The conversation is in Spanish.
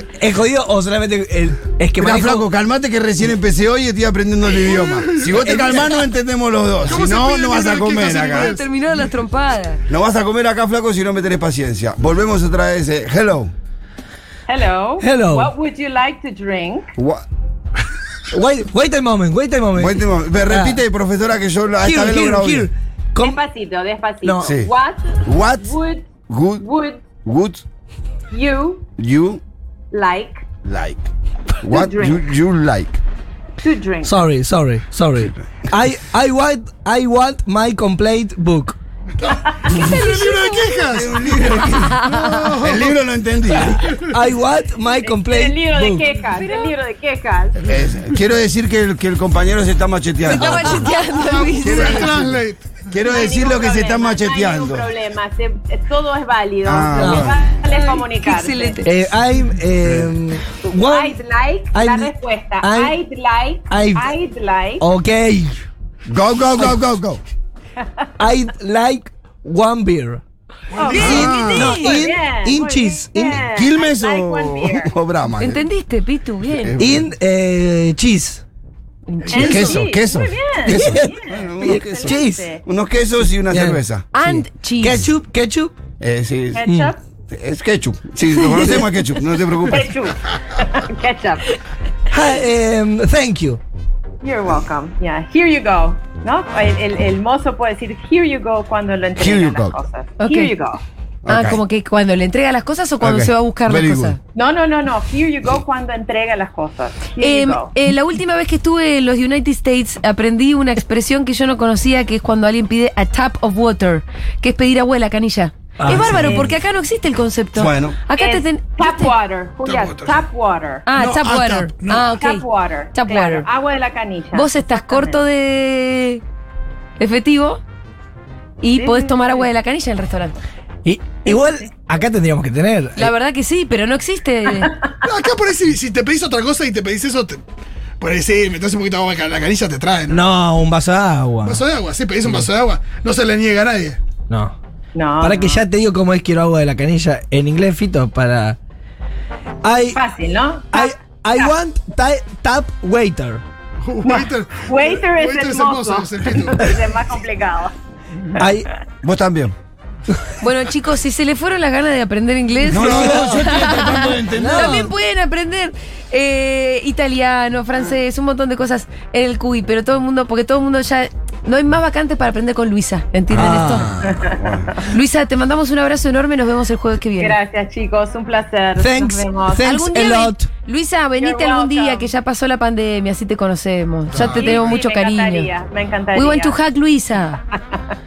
¿Es jodido o solamente el, es que Mirá, manejo- flaco, calmate que recién empecé hoy y estoy aprendiendo el idioma. Si vos te calmás, no entendemos los dos. ¿Cómo Si se no, pide no el vas a libro de comer Kiko acá. Simonet? Terminó las trompadas. No vas a comer acá, flaco, si no me tenés paciencia. Volvemos otra vez. eh, Hello. Hello. Hello. What would you like to drink? What? Wait, wait a moment, wait a moment. Wait a moment. Me repite, profesora, que yo la- Ah, esta here, vez lo here, grabo here. bien. Com- Despacito, despacito. No. Sí. What, What would, good would would you you like like? What drink. you, you like? to drink? Sorry, sorry, sorry. I, I want, I want my complaint book. ¡El libro de quejas! El libro lo entendí. I want my el complaint libro de book. quejas, el libro de quejas. Es- quiero decir que el, que el compañero se está macheteando. Estaba cheteando, Luisa. Google Translate. Quiero No hay decir ningún lo que se problema, está No macheteando. hay ningún problema, se- eh, todo es válido. Ah, lo que bueno. vale es Qué comunicarse. excelente. Eh, I'm, em, one- I'd like, la I'd- respuesta. I'd- I'd like, I'd- I'd, like, okay. Go, go, go, go, go. I like one beer. Oh, Ah. No, Muy in, bien, muy inches, in, bien. ¿Quilmes I'd like one o, beer. o Brahma? ¿Entendiste, Pitu? Bien. in eh, cheese. And Queso, cheese, queso. Muy bien. Queso. bien. Bueno, unos quesos. Cheese. Unos quesos y una Bien. cerveza. And cheese. Ketchup, ketchup. Eh, sí. Mm. Ketchup. Es ketchup. Sí, lo conocemos a ketchup, no te preocupes. Ketchup. Ketchup. Hi, em, thank you. You're welcome. Yeah, here you go. ¿No? El, el- el mozo puede decir here you go cuando lo entrega Here you las go. cosas. Ok. Here you go. Ah, Ok. como que cuando le entrega las cosas o cuando Ok. se va a buscar las Very cosas. good. No, no, no, no. Here you go cuando entrega las cosas. Here Eh, you go. eh, la última vez que estuve en los United States aprendí una expresión que yo no conocía, que es cuando alguien pide a tap of water, que es pedir agua de la canilla. Ah, es bárbaro, sí. porque acá no existe el concepto. Bueno. Acá te Es ten- tap te- water. Julia, water. tap water. Ah, No, tap a water. tap, no. Ah, ok. Tap water. Tap Claro, water. Agua de la canilla. Vos estás corto de efectivo y Sí, podés sí, tomar sí. agua de la canilla en el restaurante. Y, igual, acá tendríamos que tener. eh, Eh. La verdad que sí, pero no existe. No, acá por ahí, si, si te pedís otra cosa y te pedís eso, te, por ahí sí, metés un poquito de agua en la canilla, te traen. Un No, un vaso de agua. vaso de agua, sí, pedís un vaso de agua. No se le niega a nadie. Ah, No. No. para no. que ya te digo cómo es quiero agua de la canilla en inglés, Fito, para. I, Fácil, ¿no? I, I Tap. want ta- tap waiter. Waiter, Waiter es el mozo. hermoso, es el pito. Ese es más complicado. I, Vos también. bueno, chicos, si se le fueron las ganas de aprender inglés. No, no, no, yo estoy tratando de entender. Ah. También pueden aprender eh, italiano, francés, un montón de cosas en el CUI, pero todo el mundo, porque todo el mundo ya. No hay más vacantes para aprender con Luisa, ¿entienden Ah, esto? Luisa, te mandamos un abrazo enorme, nos vemos el jueves que viene. Gracias, chicos. Un placer. Thanks. Nos vemos. Thanks Algún a día, ven- lot. Luisa, venite You're algún día welcome. que ya pasó la pandemia, así te conocemos. Ya te Sí, tenemos sí, mucho me cariño. encantaría, me encantaría. We want to hack Luisa.